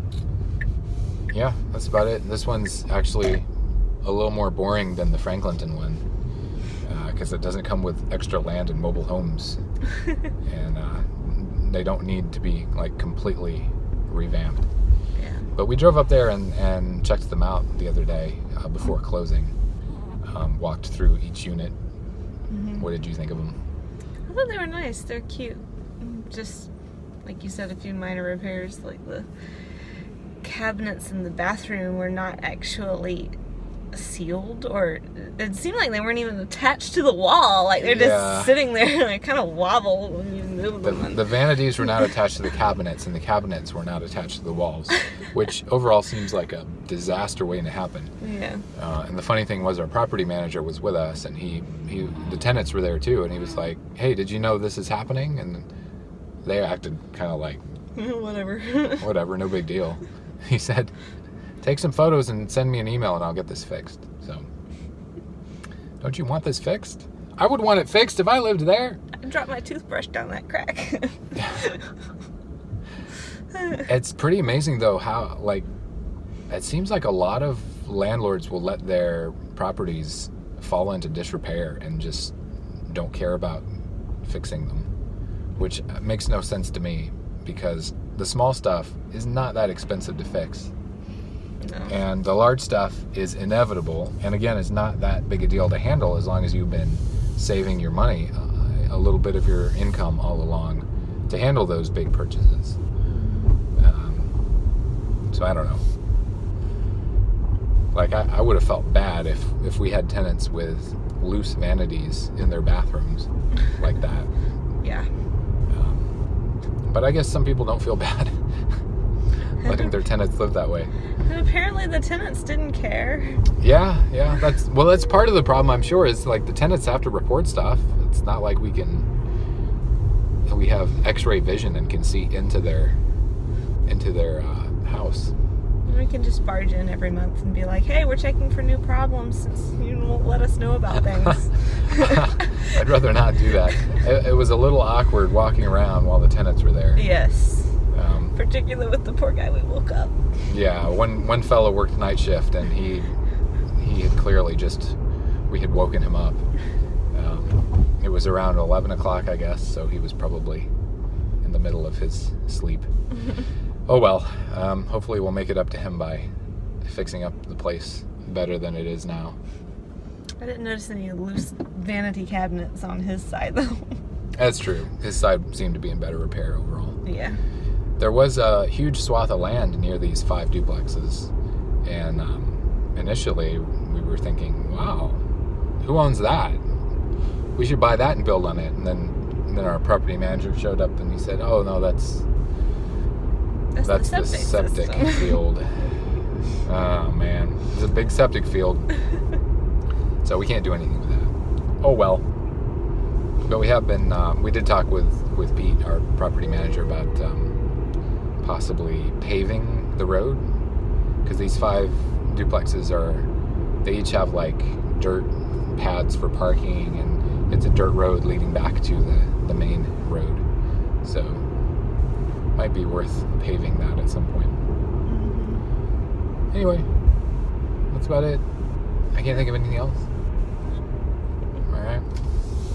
yeah, that's about it. This one's actually a little more boring than the Franklinton one because uh, it doesn't come with extra land and mobile homes, and uh, they don't need to be like completely revamped. Yeah. But we drove up there and, and checked them out the other day uh, before closing. Um, walked through each unit. Mhm. What did you think of them? I thought they were nice. They're cute. Just like you said, a few minor repairs, like the cabinets in the bathroom were not actually sealed, or it seemed like they weren't even attached to the wall. Like they're Yeah. just sitting there, and they kind of wobble when you move The, them. the vanities were not attached to the cabinets, and the cabinets were not attached to the walls, which overall seems like a disaster waiting to happen. yeah. Uh, and the funny thing was, our property manager was with us, and he, he, the tenants were there too, and he was like, "Hey, did you know this is happening?" And they acted kind of like, Whatever. "Whatever, no big deal." He said, "Take some photos and send me an email, and I'll get this fixed." So, don't you want this fixed? I would want it fixed if I lived there. I dropped my toothbrush down that crack. It's pretty amazing though how like it seems like a lot of landlords will let their properties fall into disrepair and just don't care about fixing them, which makes no sense to me because the small stuff is not that expensive to fix. No. And the large stuff is inevitable, and again, it's not that big a deal to handle as long as you've been saving your money, uh, a little bit of your income all along, to handle those big purchases. Um, so I don't know. Like I, I would have felt bad if if we had tenants with loose vanities in their bathrooms like that. Yeah. Um, but I guess some people don't feel bad letting their tenants live that way. And apparently the tenants didn't care. Yeah, yeah. That's well. That's part of the problem. I'm sure is like the tenants have to report stuff. It's not like we can. We have X-ray vision and can see into their into their uh, house. We can just barge in every month and be like, "Hey, we're checking for new problems since you won't let us know about things." I'd rather not do that. It, it was a little awkward walking around while the tenants were there. yes. Particularly with the poor guy we woke up. yeah, one one fellow worked night shift, and he he had clearly just we had woken him up. Um, it was around eleven o'clock, I guess, so he was probably in the middle of his sleep. oh well. Um, hopefully, we'll make it up to him by fixing up the place better than it is now. I didn't notice any loose vanity cabinets on his side though. That's true. His side seemed to be in better repair overall. yeah. There was a huge swath of land near these five duplexes, and um, initially we were thinking, "Wow, who owns that? We should buy that and build on it." And then, and then our property manager showed up and he said, "Oh no, that's That's, that's the the septic, septic field." oh man, it's a big septic field, so we can't do anything with that. Oh well. But we have been. Uh, we did talk with with Pete, our property manager, about um, possibly paving the road because these five duplexes are. They each have like dirt pads for parking, and it's a dirt road leading back to the the main road. So might be worth paving that at some point. Anyway, that's about it. I can't think of anything else. All right.